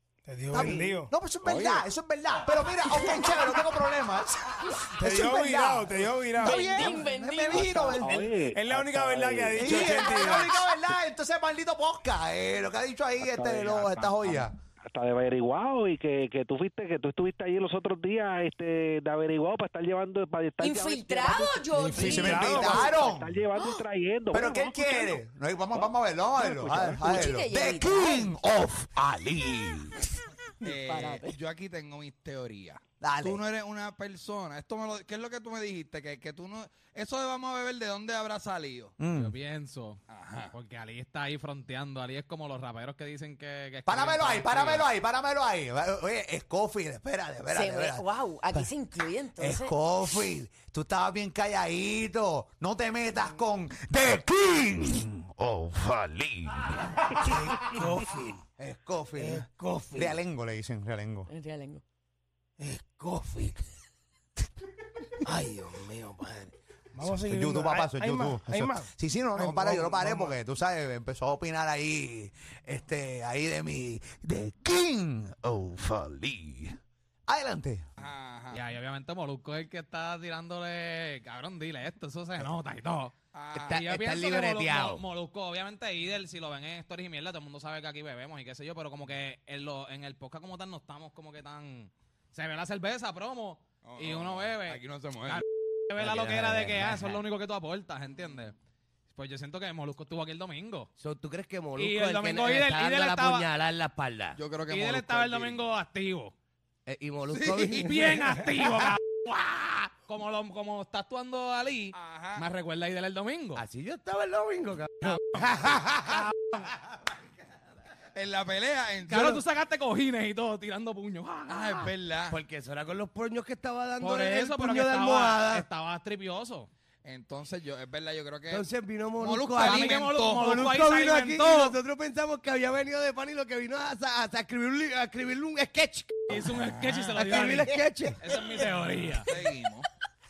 Te digo Está vendido. bien. No, pero eso es verdad, eso es verdad. Pero mira, ok, chévere, no tengo problemas. Te Eso es dio verdad. virado, te dio virado. Está bien, Bendito, me vino. el- Oye, Es la única hasta verdad que ha ahí. Sí, dicho es la Chente. única verdad. Entonces, maldito posca, eh, lo que ha dicho ahí este, ahí, lo, hasta- esta joya. hasta de averiguado y que, que tú fuiste que tú estuviste allí los otros días este de averiguado para estar llevando para estar Infiltrado, yo. Sí, se me para invitaron. estar llevando y trayendo ¿Pero Bueno, qué él vamos a ¿Ah? escucharlo. quiere? No, vamos, vamos a verlo, vamos a verlo. Escucha, a ver, a escucha. verlo. Sí, que The llega King of Ali. Eh, Disparate. yo aquí tengo mis teorías. Dale. Tú no eres una persona. Esto me lo- ¿Qué es lo que tú me dijiste? Que, que tú no. Eso de vamos a beber, ¿de dónde habrá salido? Yo pienso. Porque Ali está ahí fronteando. Ali es como los raperos que dicen que. que Páramelo ahí, escriben páramelo poesía. ahí, páramelo ahí. Oye, Scofield, espérate, espérate. Se ve- espérate. wow, aquí se incluye entonces. Scofield, tú estabas bien calladito. No te metas con The King of Ali. Scofield. Scofield. Scofield. Realengo le dicen, realengo. En realengo. Scofield. Ay, Dios mío, padre. Vamos a Eso es seguir. YouTube, viendo. papá, Hay- eso es hay YouTube. más, hay Eso- más. Sí, sí, no, no, Ay, para, yo vamos, lo paré vamos. porque tú sabes, empezó a opinar ahí, este, ahí de mi, The King of Ali. Adelante. Y ahí, obviamente, Molusco es el que está tirándole. Cabrón, dile esto. Eso se nota y todo. Ah. Está- Y yo está pienso que libreteado. Molu- Mol- Molusco, obviamente, Idel, si lo ven en stories y mierda, todo el mundo sabe que aquí bebemos y qué sé yo, pero como que en, lo, en el podcast como tal no estamos como que tan... Se ve la cerveza, promo, y no, uno no, bebe. Oh, aquí no se mueve. Ah, Se ve la Aquí no loquera se de que mueve. ah, eso es lo único que tú aportas, ¿entiendes? Pues yo siento que Molusco estuvo aquí el domingo. So, ¿Tú crees que Molusco Y es el que domingo le Idel, está dando Idel la estaba... puñalada en la espalda? Yo creo que Idel Molusco estaba el es domingo activo. Eh, y Molusco Sí, bien activo, cabrón. ¡Guau! Como, lo- como está actuando Ali, me recuerda a Idel el domingo. Así yo estaba el domingo, cabrón. En la pelea, en Claro, tú sacaste cojines y todo, tirando puños. Ah, es verdad. Porque eso era con los puños que estaba dando Por el eso, pero puño que de estaba, almohada. estaba tripioso. Entonces yo, es verdad, yo creo que. Entonces vino Molusco Molusco para aquí. mí que Molu- Molusco, Molusco ahí se vino aquí y alimentó. nosotros pensamos que había venido de pan y lo que vino a, a- a escribir, un, li- a escribir un sketch. Hizo un sketch y se A lo dio a escribir Ali. sketch. Esa es mi teoría. Seguimos.